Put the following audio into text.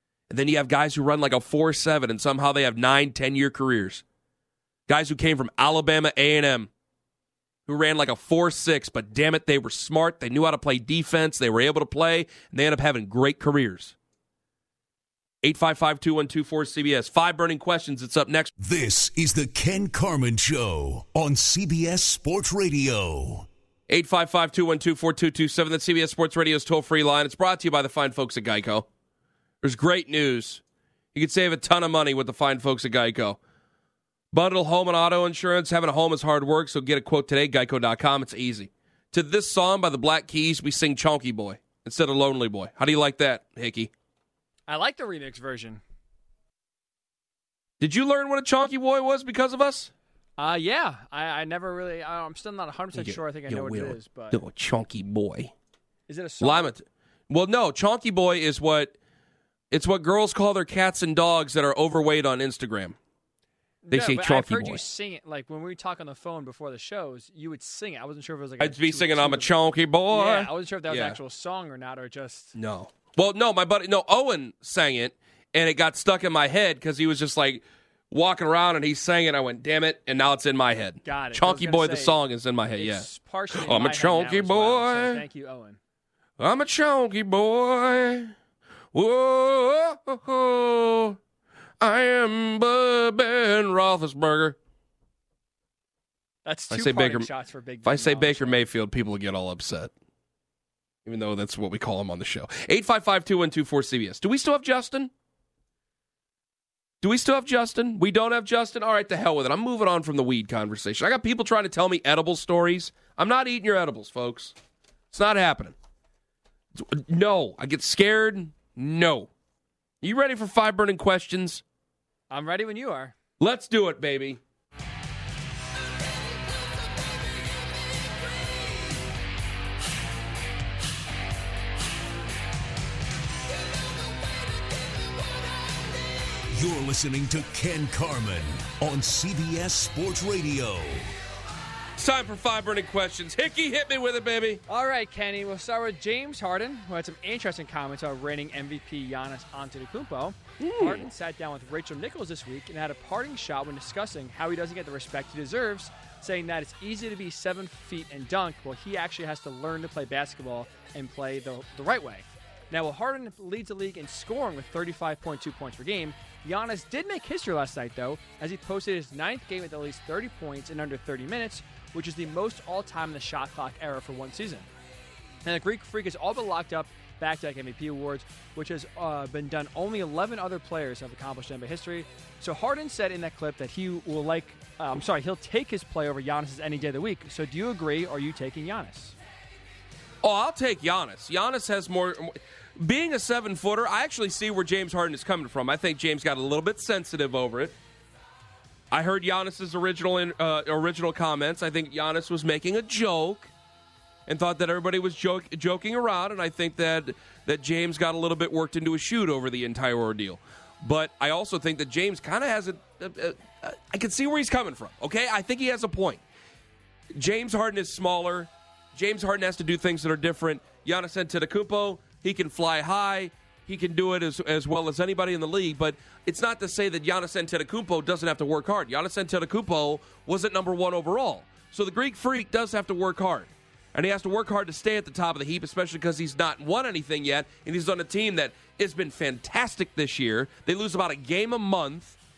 And then you have guys who run like a four seven, and somehow they have nine, ten year careers. Guys who came from Alabama A and M who ran like a 4 6, but damn it, they were smart. They knew how to play defense. They were able to play, and they end up having great careers. 855 2124 CBS. Five burning questions. It's up next. This is the Ken Carman Show on CBS Sports Radio. 855 212 4227. That's CBS Sports Radio's toll free line. It's brought to you by the fine folks at Geico. There's great news. You can save a ton of money with the fine folks at Geico. Bundle home and auto insurance. Having a home is hard work, so get a quote today, geico.com. It's easy. To this song by the Black Keys, we sing Chonky Boy instead of Lonely Boy. How do you like that, Hickey? I like the remix version. Did you learn what a Chonky Boy was because of us? Uh, yeah, I, I never really. I, I'm still not 100 percent sure. I think I know what it is, but No, Chonky Boy. is it a song? Lima. Well, no, Chonky Boy is what it's what girls call their cats and dogs that are overweight on Instagram. They No, say I've Chonky heard Boy. you sing it. Like when we talk on the phone before the shows, you would sing it. I wasn't sure if it was like. a I'd be singing "I'm a Chonky Boy." Yeah, I wasn't sure if that was Yeah. an actual song or not, or just. No. Well, no, my buddy, no, Owen sang it, and it got stuck in my head because he was just like walking around and he sang it. I went, "Damn it!" And now it's in my head. Got it. I was Chonky gonna Boy, the song is in my head. Yeah. Partially. in oh, I'm a chunky head now chonky as well, so boy. thank you, Owen. I'm a chunky boy. Whoa, I am Bub Ben Roethlisberger. That's If I two say Baker- shots for Big. If I Ben say. Baker Mayfield, people get all upset. Even though that's what we call him on the show. 855 2124 CBS. Do we still have Justin? Do we still have Justin? We don't have Justin? All right, to hell with it. I'm moving on from the weed conversation. I got people trying to tell me edible stories. I'm not eating your edibles, folks. It's not happening. No. I get scared. No. You ready for five burning questions? I'm ready when you are. Let's do it, baby. You're listening to Ken Carman on CBS Sports Radio. It's time for five burning questions. Hickey, hit me with it, baby. All right, Kenny. We'll start with James Harden, who had some interesting comments on reigning MVP Giannis Antetokounmpo. Harden sat down with Rachel Nichols this week and had a parting shot when discussing how he doesn't get the respect he deserves, saying that it's easy to be seven feet and dunk, while he actually has to learn to play basketball and play the, the right way. Now, while Harden leads the league in scoring with 35.2 points per game, Giannis did make history last night, though, as he posted his ninth game with at least 30 points in under 30 minutes, which is the most all time in the shot clock era for one season. And the Greek Freak has all but locked up back to back MVP awards, which has uh, been done. Only 11 other players have accomplished in NBA history. So Harden said in that clip that he will like, uh, I'm sorry, he'll take his play over Giannis's any day of the week. So do you agree, or are you taking Giannis? Oh, I'll take Giannis. Giannis has more. Being a seven footer, I actually see where James Harden is coming from. I think James got a little bit sensitive over it. I heard Giannis's original in, uh, original comments. I think Giannis was making a joke and thought that everybody was joke, joking around, and I think that that James got a little bit worked into a shoot over the entire ordeal. But I also think that James kind of has a. I can see where he's coming from. Okay, I think he has a point. James Harden is smaller. James Harden has to do things that are different. Giannis Antetokounmpo, he can fly high. He can do it as, as well as anybody in the league. But it's not to say that Giannis Antetokounmpo doesn't have to work hard. Giannis Antetokounmpo wasn't number one overall. So the Greek Freak does have to work hard. And he has to work hard to stay at the top of the heap, especially because he's not won anything yet. And he's on a team that has been fantastic this year. They lose about a game a month